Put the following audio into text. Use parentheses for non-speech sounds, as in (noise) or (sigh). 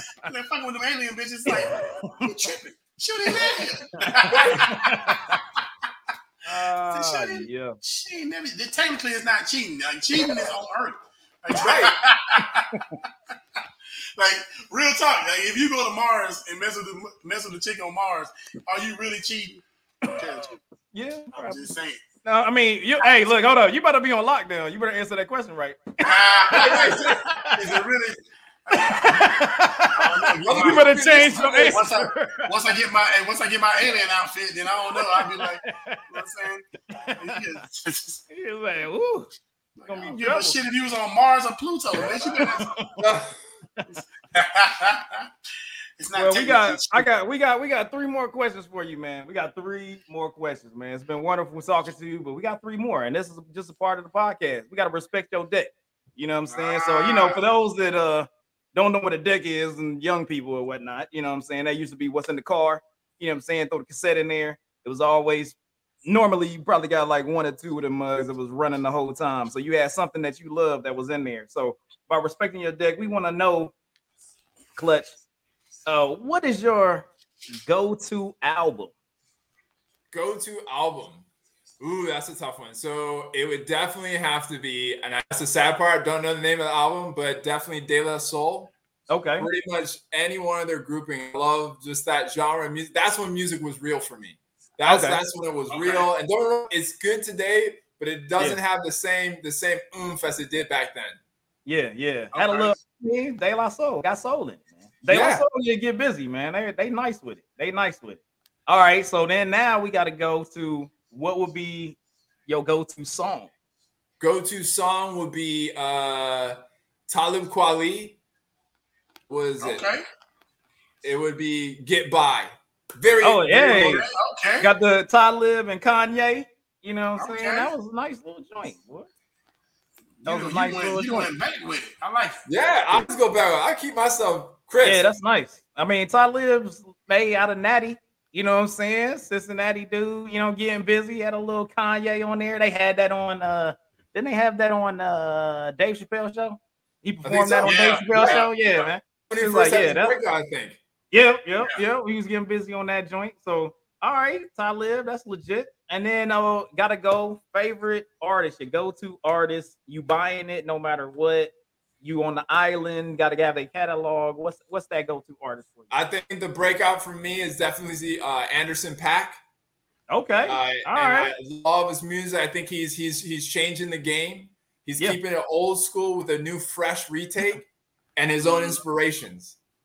I'm (laughs) like, fucking with them alien bitches. Like, you tripping. Shoot in there. Ah, Shut in. yeah. She ain't never. Technically, it's not cheating. Like cheating is on Earth. Like, (laughs) Right. (laughs) like real talk. Like if you go to Mars and mess with the mess with the chick on Mars, are you really cheating? Yeah. I'm just saying. No, I mean, you. Hey, look, hold up. You better be on lockdown. You better answer that question right. (laughs) is it really? you better change your once I, once I get my once I get my alien outfit, then I don't know. I'll be like, you know what I'm saying? He's like, ooh. Like, I don't give a shit if you was on Mars or Pluto. (laughs) (laughs) it's not well, we got I got we got we got three more questions for you, man. We got three more questions, man. It's been wonderful talking to you, but we got three more, and this is just a part of the podcast. We got to respect your deck. You know what I'm saying? So, you know, for those that uh don't know what a deck is and young people or whatnot, you know what I'm saying? That used to be what's in the car. You know what I'm saying? Throw the cassette in there. It was always normally you probably got like one or two of the mugs that was running the whole time. So you had something that you love that was in there. So by respecting your deck, we want to know, Clutch, uh, what is your go-to album? Go-to album. Ooh, that's a tough one. So it would definitely have to be, and that's the sad part. Don't know the name of the album, but definitely De La Soul. Okay. Pretty much any one of their grouping. I love just that genre of music. That's when music was real for me. That's okay. that's when it was okay. real. And don't know, it's good today, but it doesn't yeah. have the same the same oomph as it did back then. Yeah, yeah. Okay. Had a little De La Soul, got soul in. De La yeah. Soul, you get busy, man. They they nice with it. They nice with it. All right, so then now we got to go to what would be your go-to song? Go-to song would be uh Talib Kweli. Was it? Okay. It would be Get By. Very Oh yeah. Okay. Got the Talib and Kanye. You know what I'm okay. saying? That was a nice little joint, boy. That was a nice went, little you joint. Went back with it. I like it. Yeah, I just go back. I keep myself crisp. Yeah, that's nice. I mean, Ty lives made out of natty. You know what I'm saying? Cincinnati dude, you know, getting busy. Had a little Kanye on there. They had that on uh didn't they have that on uh Dave Chappelle show? He performed that on yeah. Dave Chappelle yeah. show. Yeah, man. He was like, yeah, that, I think. Yep, yep, yeah. yep. He was getting busy on that joint. So all right, Talib, that's legit. And then uh gotta go favorite artist, your go-to artist, you buying it no matter what you on the island, got to have a catalog. What's what's that go to artist for you? I think the breakout for me is definitely the uh, Anderson .Paak. Okay, uh, all right. I love his music. I think he's he's he's changing the game. He's yeah. keeping it old school with a new, fresh retake and his own inspirations.